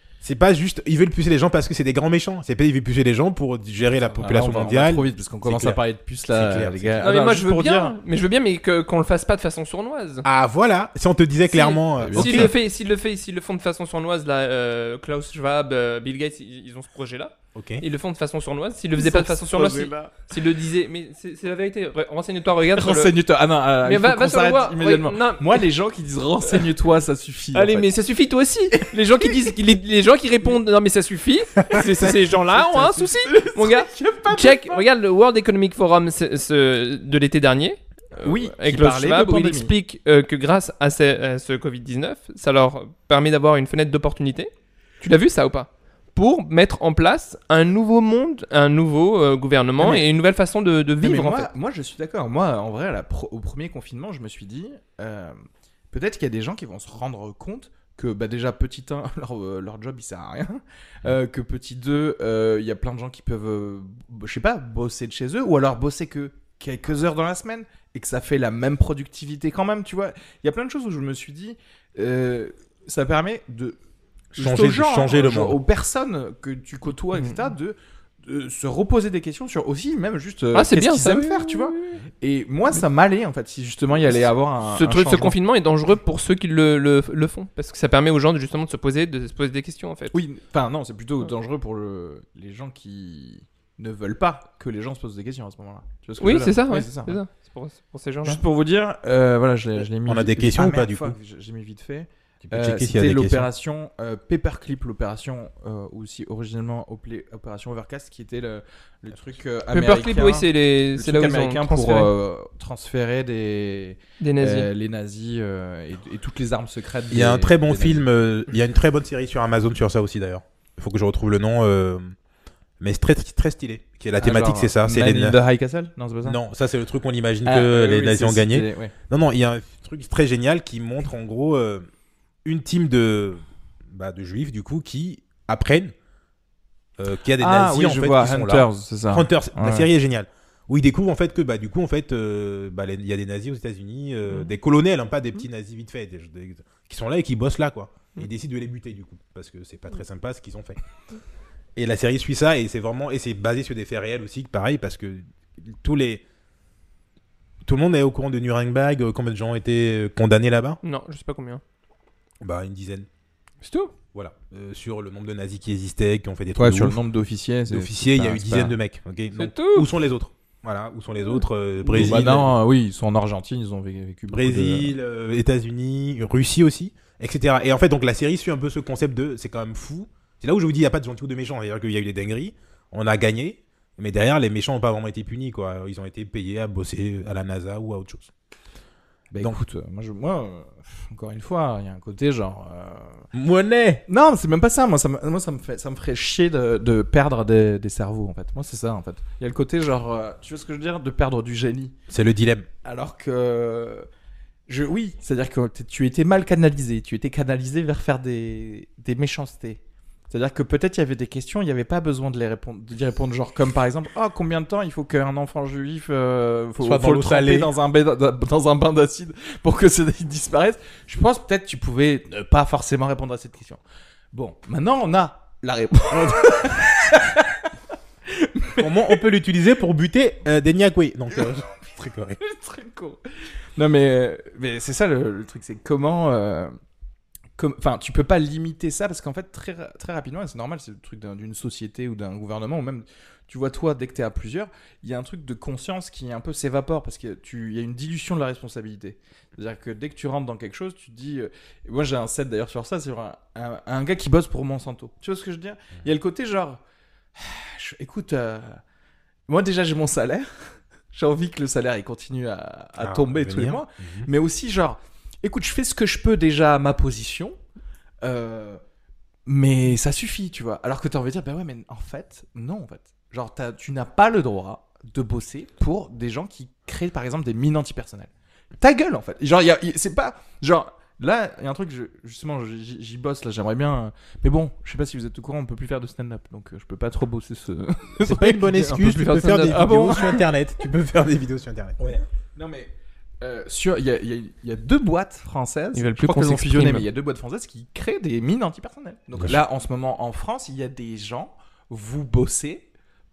C'est pas juste, ils veulent pucer les gens parce que c'est des grands méchants. C'est pas, ils veulent pucer les gens pour gérer la Ah, population mondiale. trop vite parce qu'on commence à clair. parler de puces là, C'est clair, les c'est gars. Non, Ah, mais Alors, moi Ah bah, juste je veux pour bien, dire- mais je veux bien, mais que- qu'on le fasse pas de façon sournoise. Ah voilà, si on te disait clairement. euh, bien ok. S'il le fait, s'il le fait, s'ils le font de façon sournoise, là, euh, Klaus Schwab, euh, Bill Gates, ils, ils ont ce projet-là. Ok. Ils le font de façon sournoise. S'ils le faisaient pas de façon sournoise, s'ils s'ils le disaient, mais c'est c'est la vérité. Re- Renseigne-toi, regarde. sur le- Renseigne-toi. Ah non, ah, il Mais faut va, qu'on va sur le s'arrête voir. immédiatement. Oui, non, Moi, les gens qui disent renseigne-toi, ça suffit. en Allez, fait. mais ça suffit toi aussi. Les gens qui disent, les, les gens qui répondent, non mais ça suffit. c'est- c'est- ces gens-là ont un souci, mon gars. Check, regarde le World Economic Forum ce- ce- de l'été dernier. euh, Oui, avec qui Klaus parlait de Schwab, où il pandémie. explique euh, que grâce à ce, à ce Covid-19, ça leur permet d'avoir une fenêtre d'opportunité. Tu l'as vu ça ou pas Pour mettre en place un nouveau monde, un nouveau euh, gouvernement Non, mais- et une nouvelle façon de, de Non, mais vivre en moi, euh, fait. moi, je suis d'accord. Moi, en vrai, à la pro- au premier confinement, je me suis dit, euh, peut-être qu'il y a des gens qui vont se rendre compte que bah, déjà, petit 1, leur, euh, leur job, il sert à rien. Euh, que petit 2, euh, il y a plein de gens qui peuvent, euh, b- je sais pas, bosser de chez eux ou alors bosser que quelques heures dans la semaine et que ça fait la même productivité quand même, tu vois. Il y a plein de choses où je me suis dit, euh, ça permet de juste Changer- aux gens, changer hein, le genre monde. aux personnes que tu côtoies, etc., de, de se reposer des questions sur aussi même juste euh, Ah, c'est qu'est-ce bien qu'ils ça. aiment oui, faire, oui, tu vois. oui, oui. Et moi, ça m'allait en fait si justement il y allait avoir un ce un truc, ce changement. confinement est dangereux pour ceux qui le, le, le font parce que ça permet aux gens de, justement de se poser, de se poser des questions en fait. Oui, enfin non, c'est plutôt dangereux pour le... les gens qui ne veulent pas que les gens se posent des questions à ce moment-là. Tu vois ce que je Oui, veux c'est dire ça, Oui, ouais, c'est ça. c'est ça. C'est pour, c'est pour ces gens-là. Juste pour vous dire, euh, voilà, je l'ai je l'ai mis. On a des j'ai- questions ah, ou pas, merde, du fuck, J'ai j'ai mis vite fait. Tu peux Euh, checker s'il y a C'était des questions. l'opération euh, Paperclip, l'opération euh, aussi originellement appelée opération Overcast, qui était le, le truc euh, américain. Paperclip, oui, c'est les, le c'est truc là où ils ont américain pour transféré euh, transférer des des nazis. euh, les nazis euh, et, et toutes les armes secrètes. Il y a des- un très bon des nazis. film, euh, il y a une très bonne série sur Amazon sur ça aussi d'ailleurs. Il faut que je retrouve le nom, euh, mais c'est très, très stylé. Qui est la Ah, thématique, genre, c'est ça. C'est Man les in na- the High Castle Non, c'est pas ça. Non, ça c'est le truc qu'on imagine Ah, que oui, les oui, nazis ont c'est- gagné. c'était- ouais. Non, non, il y a un truc très génial qui montre en gros euh, une team de, bah, de juifs du coup qui apprennent euh, qu'il y a des ah nazis oui, en je fait vois qui sont là. Hunters, c'est ça. Hunters, la Ah, Ouais. série est géniale. Où ils découvrent en fait que bah, du coup en fait euh, bah, les- il y a des nazis aux États-Unis, euh, des colonels, hein, pas des petits nazis vite fait, des- des- qui sont là et qui bossent là quoi. Et Ils décident de les buter du coup parce que c'est pas très sympa ce qu'ils ont fait. Et la série suit ça et c'est vraiment et c'est basé sur des faits réels aussi, pareil parce que tous les tout le monde est au courant de Nuremberg, euh, combien de gens ont été euh, condamnés là-bas Non, je sais pas combien. Bah une dizaine. C'est tout. Voilà, Euh, sur le nombre de nazis qui existaient, qui ont fait des trucs Ouais, de sur le ouf. nombre d'officiers. c'est- d'officiers, il y a c'est eu pas- dizaines de mecs. ok Donc, C'est tout. où sont les autres Voilà, où sont les autres euh, Bon, Brésil, bah non, euh, oui, ils sont en Argentine, ils ont vé- vécu. beaucoup Brésil, euh, États-Unis, Russie aussi, etc. Et en fait, donc la série suit un peu ce concept de c'est quand même fou. C'est là où je vous dis il n'y a pas de gentil ou de méchant. C'est-à-dire qu'il y a eu des dingueries, on a gagné, mais derrière les méchants n'ont pas vraiment été punis quoi. Ils ont été payés à bosser à la NASA ou à autre chose. De... Bah Donc- écoute, euh, moi, je... moi euh, pff, encore une fois, il y a un côté genre. euh, Monnaie. Non, mais c'est même pas ça. Moi, ça me, moi, ça me, fait, ça me ferait chier de, de perdre des, des cerveaux, en fait. Moi, c'est ça, en fait. Il y a le côté, genre, euh, tu vois ce que je veux dire De perdre du génie. C'est le dilemme. Alors que. Je, oui, c'est-à-dire que t- tu étais mal canalisé. Tu étais canalisé vers faire des, des méchancetés. C'est-à-dire que peut-être il y avait des questions, il n'y avait pas besoin de les répondre, d'y répondre. Genre, comme par exemple, oh, combien de temps il faut qu'un enfant juif euh, faut, Soit dans faut le l'eau tremper salée. dans un, bain- dans un bain d'acide pour que ça il disparaisse Je pense peut-être tu pouvais ne pas forcément répondre à cette question. Bon, maintenant on a la réponse. Comment on peut l'utiliser pour buter euh, des Niakwe Donc euh, très correct. Très con. Non, mais, mais c'est ça le, le truc, c'est comment, euh, comme- enfin, tu peux pas limiter ça parce qu'en fait, très, ra- très rapidement, et c'est normal, c'est le truc d'un- d'une société ou d'un gouvernement, ou même, tu vois, toi, dès que t'es à plusieurs, il y a un truc de conscience qui un peu s'évapore parce qu'il y a une dilution de la responsabilité. C'est-à-dire que dès que tu rentres dans quelque chose, tu te dis. euh, et moi, j'ai un set d'ailleurs sur ça, sur un, un- un gars qui bosse pour Monsanto. Tu vois ce que je veux dire Il y a le côté genre. je- écoute, euh, moi, déjà, j'ai mon salaire. j'ai envie que le salaire, il continue à, à À tomber tous les venir. mois. Mais aussi, genre, écoute, je fais ce que je peux déjà à ma position. euh, mais ça suffit, tu vois. Alors que t'as envie de dire, bah ouais, mais en fait, non, en fait. Genre, t'as- tu n'as pas le droit de bosser pour des gens qui créent, par exemple, des mines antipersonnelles. Ta gueule, en fait. Genre, il y a- il- c'est pas. Genre, là, il y a un truc, je- justement, j'y j'y bosse, là, j'aimerais bien. euh, Mais bon, je sais pas si vous êtes au courant, on peut plus faire de stand-up, donc euh, je peux pas trop bosser ce. C'est pas une bonne excuse, tu peux faire des Ah bon vidéos sur internet. Tu peux faire des vidéos sur internet. Non, mais. euh, sur, il y, a- il y a- il y a deux boîtes françaises. Ils veulent je plus crois qu'on qu'elles ont s'exprime. fusionné, mais il y a deux boîtes françaises qui créent des mines antipersonnelles. Donc là, en ce moment, en France, il y a des gens, vous bossez